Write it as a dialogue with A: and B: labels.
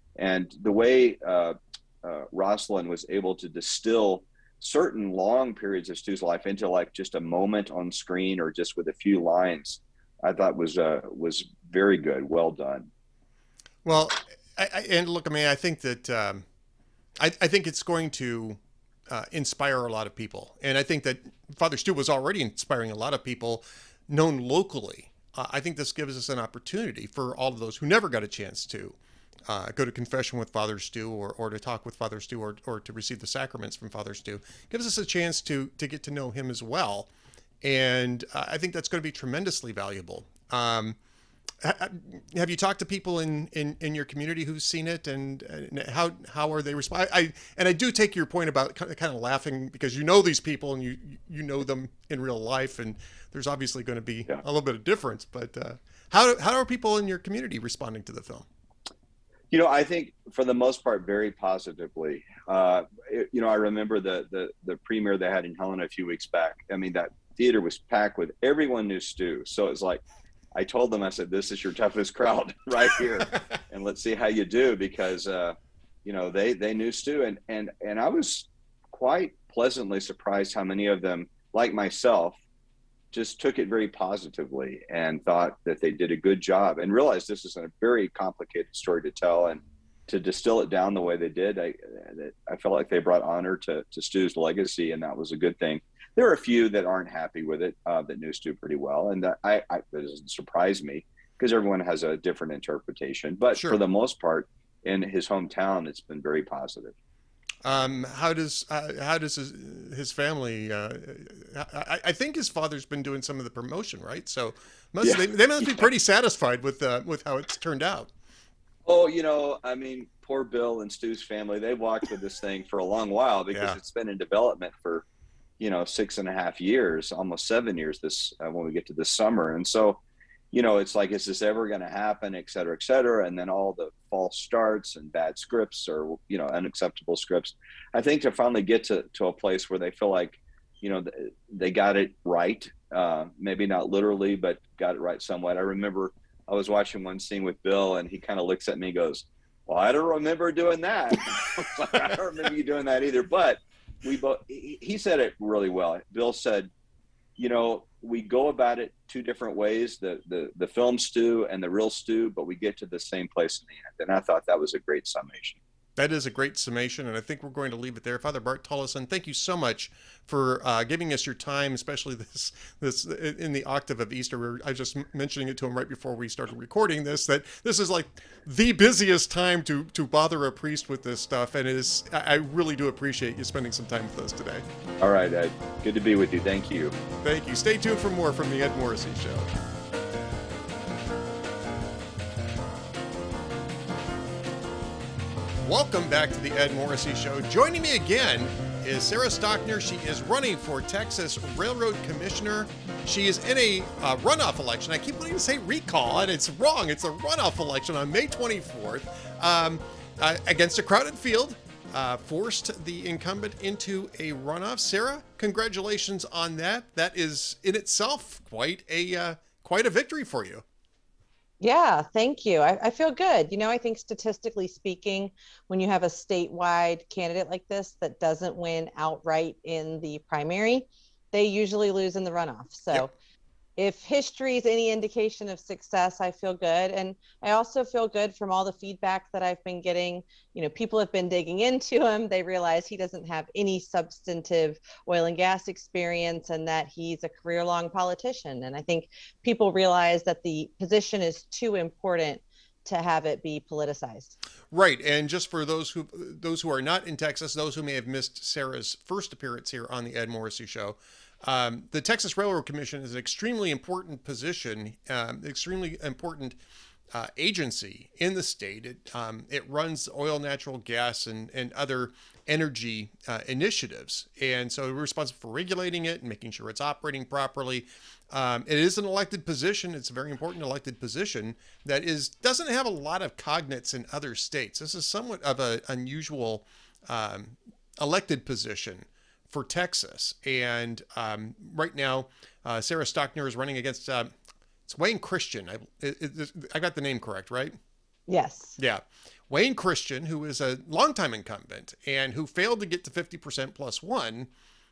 A: And the way uh, uh, Rosalind was able to distill certain long periods of Stu's life into like just a moment on screen or just with a few lines I thought was uh, was very good. Well done.
B: Well, I, I, and look, I mean, I think that um, I, I think it's going to uh, inspire a lot of people, and I think that Father Stu was already inspiring a lot of people known locally. Uh, I think this gives us an opportunity for all of those who never got a chance to uh, go to confession with Father Stu or, or to talk with Father Stu or, or to receive the sacraments from Father Stu. Gives us a chance to to get to know him as well and uh, I think that's going to be tremendously valuable. Um, have you talked to people in, in, in your community who've seen it, and, and how how are they respond? I and I do take your point about kind of, kind of laughing because you know these people and you you know them in real life, and there's obviously going to be yeah. a little bit of difference. But uh, how how are people in your community responding to the film?
A: You know, I think for the most part, very positively. Uh, it, you know, I remember the, the the premiere they had in Helena a few weeks back. I mean, that theater was packed with everyone knew Stu. So it's like I told them, I said, "This is your toughest crowd right here, and let's see how you do." Because uh, you know they they knew Stu, and and and I was quite pleasantly surprised how many of them, like myself, just took it very positively and thought that they did a good job, and realized this is a very complicated story to tell, and to distill it down the way they did, I I felt like they brought honor to to Stu's legacy, and that was a good thing there are a few that aren't happy with it uh, that knew Stu pretty well, and that I, I that doesn't surprise me because everyone has a different interpretation. But sure. for the most part, in his hometown, it's been very positive.
B: Um, how does uh, how does his, his family? Uh, I, I, think his father's been doing some of the promotion, right? So must, yeah. they, they, must be pretty satisfied with uh, with how it's turned out.
A: Oh, you know, I mean, poor Bill and Stu's family. They walked with this thing for a long while because yeah. it's been in development for you know six and a half years almost seven years this uh, when we get to this summer. And so you know it's like is this ever going to happen et cetera et cetera? And then all the false starts and bad scripts or you know unacceptable scripts. I think to finally get to, to a place where they feel like you know they got it right uh, maybe not literally but got it right somewhat. I remember i was watching one scene with bill and he kind of looks at me and goes well i don't remember doing that. I don't remember you doing that either but we both he said it really well. Bill said you know we go about it two different ways the, the the film Stu and the real Stu but we get to the same place in the end. And i thought that was a great summation
B: that is a great summation, and I think we're going to leave it there. Father Bart Tolleson, thank you so much for uh, giving us your time, especially this this in the octave of Easter. I was just mentioning it to him right before we started recording this that this is like the busiest time to to bother a priest with this stuff, and it is I really do appreciate you spending some time with us today.
A: All right, Ed. Good to be with you. Thank you.
B: Thank you. Stay tuned for more from the Ed Morrissey Show. Welcome back to the Ed Morrissey Show. Joining me again is Sarah Stogner. She is running for Texas Railroad Commissioner. She is in a uh, runoff election. I keep wanting to say recall, and it's wrong. It's a runoff election on May 24th um, uh, against a crowded field. Uh, forced the incumbent into a runoff. Sarah, congratulations on that. That is in itself quite a uh, quite a victory for you.
C: Yeah, thank you. I, I, feel good. You know, I think statistically speaking, when you have a statewide candidate like this that doesn't win outright in the primary, they usually lose in the runoff. So yep if history is any indication of success, I feel good. And I also feel good from all the feedback that I've been getting. You know, people have been digging into him. They realize he doesn't have any substantive oil and gas experience and that he's a career long politician. And I think people realize that the position is too important to have it be politicized.
B: Right, and just for those who those who are not in Texas, those who may have missed Sarah's first appearance here on the Ed Morrissey Show, um, the Texas Railroad Commission is an extremely important position, um, extremely important uh, agency in the state. It, um, it runs oil, natural gas, and, and other energy uh, initiatives. And so we're responsible for regulating it and making sure it's operating properly. Um, it is an elected position. It's a very important elected position that is doesn't have a lot of cognates in other states. This is somewhat of an unusual um, elected position for Texas. And um, right now, uh, Sarah Stogner is running against uh, it's Wayne Christian. I, it, it, I got the name correct, right?
C: Yes.
B: Yeah. Wayne Christian, who is a longtime incumbent and who failed to get to 50% plus one